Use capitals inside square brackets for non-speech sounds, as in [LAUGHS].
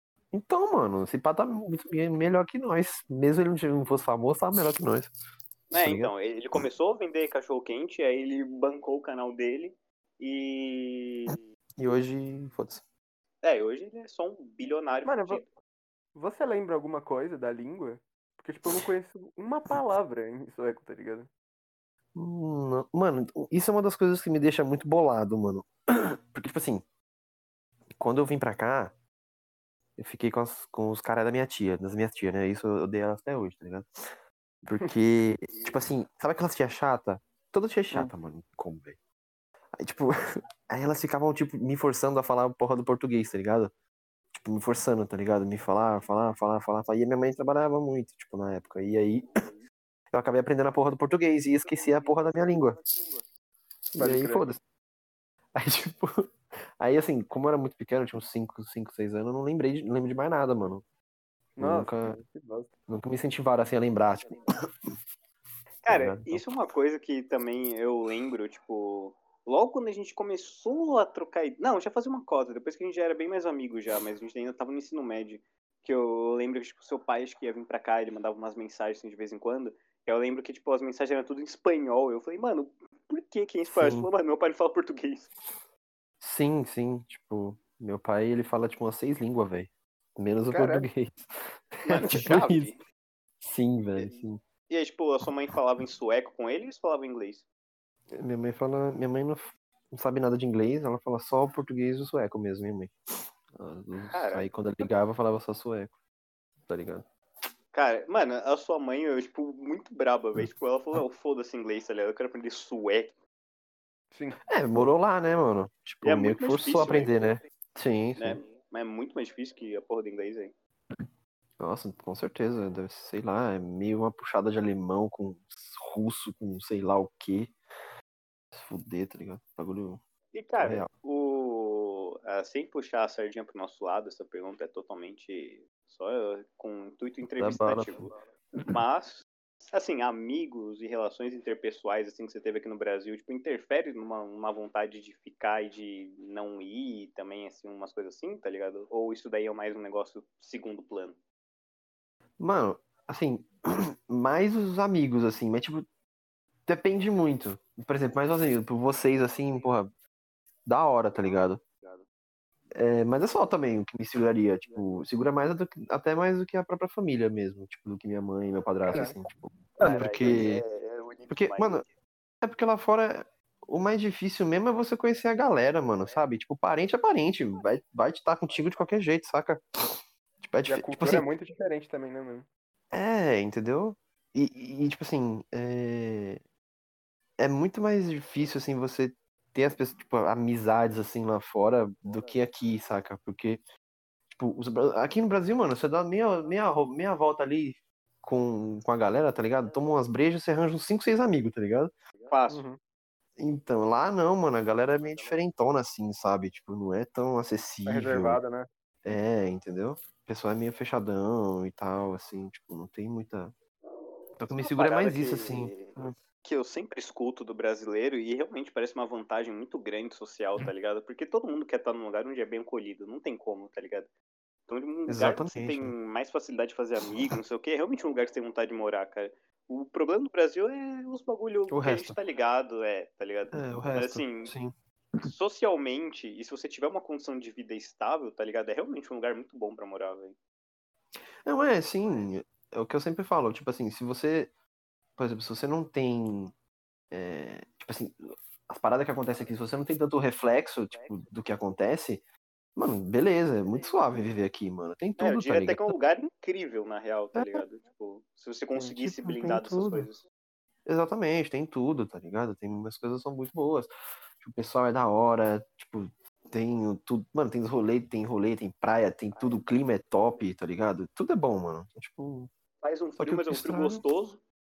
Então, mano, esse pá tá muito me- melhor que nós. Mesmo ele não tivesse- não fosse famoso, tá melhor que nós. Né, Tá ligado? então, ele ele começou a vender cachorro quente, aí ele bancou o canal dele e. E hoje, foda-se. É, hoje ele é só um bilionário. Mano, eu fudido. Você lembra alguma coisa da língua? Porque, tipo, eu não conheço uma palavra em sueco, tá ligado? Hum, não. Mano, isso é uma das coisas que me deixa muito bolado, mano. [CLEARS THROAT] Porque, tipo assim, quando eu vim pra cá, eu fiquei com, as- com os caras da minha tia, das minhas tias, né? Isso eu odeio elas até hoje, tá ligado? Hum. Porque, tipo assim, sabe aquelas tia chata? Toda tia é chata, mano. Como, velho? Aí, tipo, [LAUGHS] aí elas ficavam, tipo, me forçando a falar a porra do português, tá ligado? Tipo, me forçando, tá ligado? Me falar, falar, falar, falar. falar. E a minha mãe trabalhava muito, tipo, na época. E aí [COUGHS] eu acabei aprendendo a porra do português e esqueci a porra da minha língua. E Pode aí, crer. foda-se. [LAUGHS] Aí, tipo. Aí, assim, como eu era muito pequeno, eu tinha uns 5, 5, 6 anos, eu não lembrei de, não lembro de mais nada, mano. Nossa, Nunca- cara, que bosta. Nunca me incentivaram, assim, a lembrar, tipo. Tá Cara, ligado? isso é uma coisa que também eu lembro, tipo, logo quando a gente começou a trocar. ide- Não, já fazia uma cota, depois que a gente já era bem mais amigo já, mas a gente ainda tava no ensino médio. Que eu lembro que, tipo, seu pai acho que ia vir pra cá, ele mandava umas mensagens assim, de vez em quando. Eu lembro que, tipo, as mensagens eram tudo em espanhol. Eu falei, mano, por que que é em espanhol? Ele Sim. falou, mano, meu pai não [LAUGHS] fala português. Sim, sim, tipo, meu pai, ele fala, tipo, umas seis línguas, velho. Menos o Caralho. português. [LAUGHS] Mano, Tipo isso. chave. Sim, velho, sim. E aí, tipo, a sua mãe falava em sueco com ele ou eles falavam em inglês? eh, Minha mãe fala. Minha mãe não, f- não sabe nada de inglês, ela fala só o português e o sueco mesmo, minha mãe. Ah, os- Cara. Aí quando eu ligava, eu falava só sueco. Tá ligado? Cara, mano, a sua mãe, eu, tipo, muito braba, Hum. velho. Tipo, ela falou, não, foda-se inglês, tá ligado? Eu quero aprender sueco. Sim. É, morou lá, né, mano? Tipo, E é meio muito que mais forçou difícil, a aprender, né? Sim, sim. né? Mas é muito mais difícil que a porra do inglês aí. Nossa, com certeza. Deve, ser, sei lá, é meio uma puxada de alemão com russo, com sei lá o quê. Se fuder, tá ligado? Bagulho E, cara, real. o... ah, sem puxar a sardinha pro nosso lado, essa pergunta é totalmente só eh, com intuito entrevistativo. Mas, assim, amigos e relações interpessoais, assim, que você teve aqui no Brasil, tipo, interfere numa numa vontade de ficar e de não ir, também, assim, umas coisas assim, tá ligado? Ou isso daí é mais um negócio segundo plano? Mano, assim, [CLEARS THROAT] mais os amigos, assim, mas tipo, depende muito. Por exemplo, mais os amigos, por vocês, assim, porra, da hora, tá ligado? É, mas é só também o que me seguraria, tipo, segura mais do que- até mais do que a própria família mesmo, tipo, do que minha mãe, meu padrasto, Caraca. assim, tipo. É, É, Mano, porque- Porque, mano, é porque lá fora o mais difícil mesmo é você conhecer a galera, mano, sabe? Tipo, parente é parente, vai, vai te estar contigo de qualquer jeito, saca? Tipo, é E a difí- tipo cultura assim, é muito diferente também, né, mano? É, entendeu? E- E, e, tipo assim, é... é muito mais difícil assim você ter as pessoas, tipo, amizades assim lá fora do que aqui, saca? Porque tipo, os bra- aqui no Brasil, mano, você dá meia, meia, ro- meia volta ali com, com a galera, tá ligado? Toma umas brejas, você arranja uns 5, 6 amigos, tá ligado? Fácil. Uhum. Então, lá não, mano, a galera é meio diferentona assim, sabe? Tipo, não é tão Tá acessível. reservada, né? É, entendeu? O pessoal é meio fechadão e tal, assim, tipo, não tem muita. Então o que me Uma segura é parada mais isso, que- assim. Que eu sempre escuto do brasileiro e realmente parece uma vantagem muito grande social, Uhum. tá ligado? Porque todo mundo quer estar num lugar onde é bem acolhido, não tem como, tá ligado? Então, um lugar que você Exatamente, tem né? mais facilidade de fazer amigo, não sei o quê, é realmente um lugar que você tem vontade de morar, cara. O problema do Brasil é os bagulho que a gente resto. tá ligado, é, tá ligado? É, o Mas, resto. assim, Sim. socialmente, e se você tiver uma condição de vida estável, tá ligado? É realmente um lugar muito bom pra morar, velho. Não, é, sim. É o que eu sempre falo. Tipo assim, se você. Por exemplo, se você não tem. é, tipo assim, as paradas que acontecem aqui, se você não tem tanto reflexo, tipo, do que acontece, mano, beleza, é muito suave viver aqui, mano. Tem É, eu tudo, tá diria até que é ligado? um lugar incrível, na real, tá É. ligado? Tipo, se você conseguisse tipo, tem blindar dessas tudo. coisas. Exatamente, tem tudo, tá ligado? Tem umas coisas que são muito boas. Tipo, o pessoal é da hora, tipo, tem o tudo. Mano, tem os rolê, tem rolê, tem praia, tem tudo, o clima é top, tá ligado? Tudo é bom, mano. Tipo, Faz um Só que frio, o mas é um que frio estraga- gostoso.